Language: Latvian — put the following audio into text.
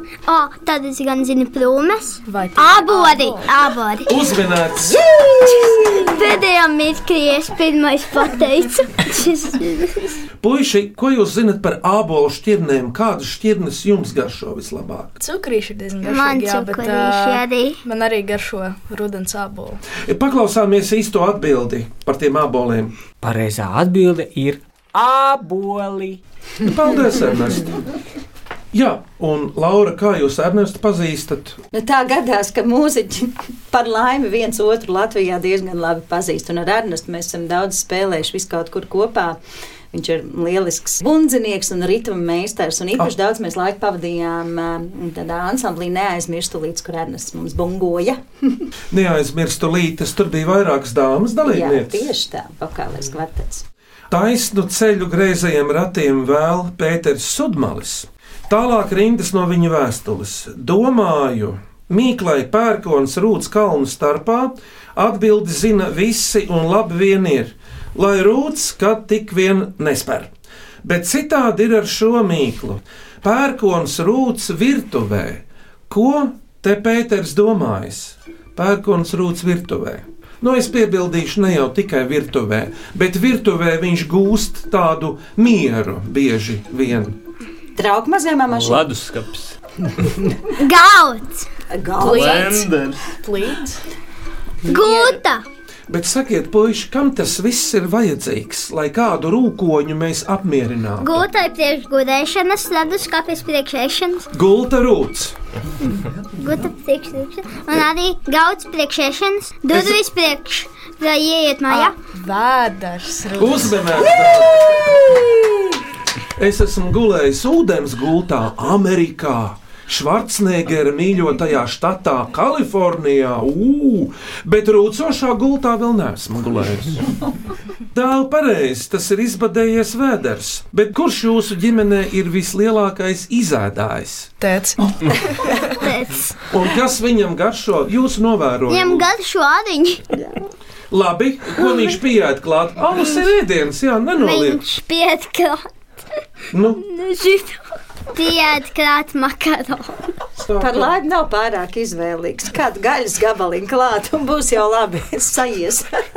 O, tad es gan zinu plūmes. vai tā? Abodi! Abodi! Uzminēts, Pēdējā mirklī es pirmais pateicu. Šis- puiši, ko jūs zinat par ābolu šķirnēm? Kādas šķirnes jums garšo? garšo vislabāk? Cukurīši ir diezgan Man garšīgi. Jā, bet, cukurīši ā, arī. man arī garšo rudens sābolu. Paklausāmies īsto atbildi par tiem aboliem. Pareizā atbilde ir aboli. Paldies, Ernest! Jā, un Laura, kā jūs Ernestu pazīstat? Nu, tā gadās, ka mūziķi par laimi viens otru Latvijā diezgan labi pazīst. Un ar Ernestu mēs esam daudz spēlējuši visu kaut kur kopā. Viņš ir lielisks bundzinieks un ritma meistars. Un īpaši daudz mēs laika pavadījām ā, tādā ansamblī neaizmirstu līdz, kur Ernests mums bungoja. Neaizmirstu lītes, tur bija vairākas dāmas Jā, dalībnieces. tieši tā, vokālais kvartets. Taisnu ceļu greizajiem ratiem vēl Pēters Sudmalis. Tālāk rindas no viņa vēstules. Domāju, Mīklai pērkons rūts kalnu starpā atbildi zina visi un labi vien ir, lai rūts, kad tik vien nespēr. Bet citādi ir ar šo mīklu. Pērkons rūts virtuvē. Ko te Pēters domājis? Pērkons rūts virtuvē. Nu, es piebildīšu ne jau tikai virtuvē, bet virtuvē viņš gūst tādu mieru bieži vien. Trauku mazajā mašīnā. Leduskapis. Gauts, Plīts, Blenders. plīts. gūta, Bet sakiet, puiši, kam tas viss ir vajadzīgs, lai kādu rūkoņu mēs apmierinātu? gūta ir priekš gudēšanas, leduskapis priekš ēšanas, Gulta rūts. gūta priekš rīkšanas, un arī gauts priekš ēšanas, durvis priekš, lai ieiet mājā. Vēders. rudens. Uzmanības! Es esmu gulējis ūdens gultā Amerikā. Švarcnēgera mīļotajā štatā, Kalifornijā, Ū, bet rūcošā gultā vēl neesmu gulējis. Tālu pareizi, tas ir izbadējies vēders. Bet kurš jūsu ģimenē ir vislielākais izēdājs? Tēts. Pēc. Un kas viņam garšo? Jūs Viņam novērojat, gada šodiņi, labi, ko viņš pieejat klāt? Alus ir ēdiens, jā, nenoliedz. viņš pietkrāt, Nu, pietkrāt makaronu. stāv Par tā. laimi nav pārāk izvēlīgs. Kādu gaļas gabaliņu klāt un būs jau labi sajies.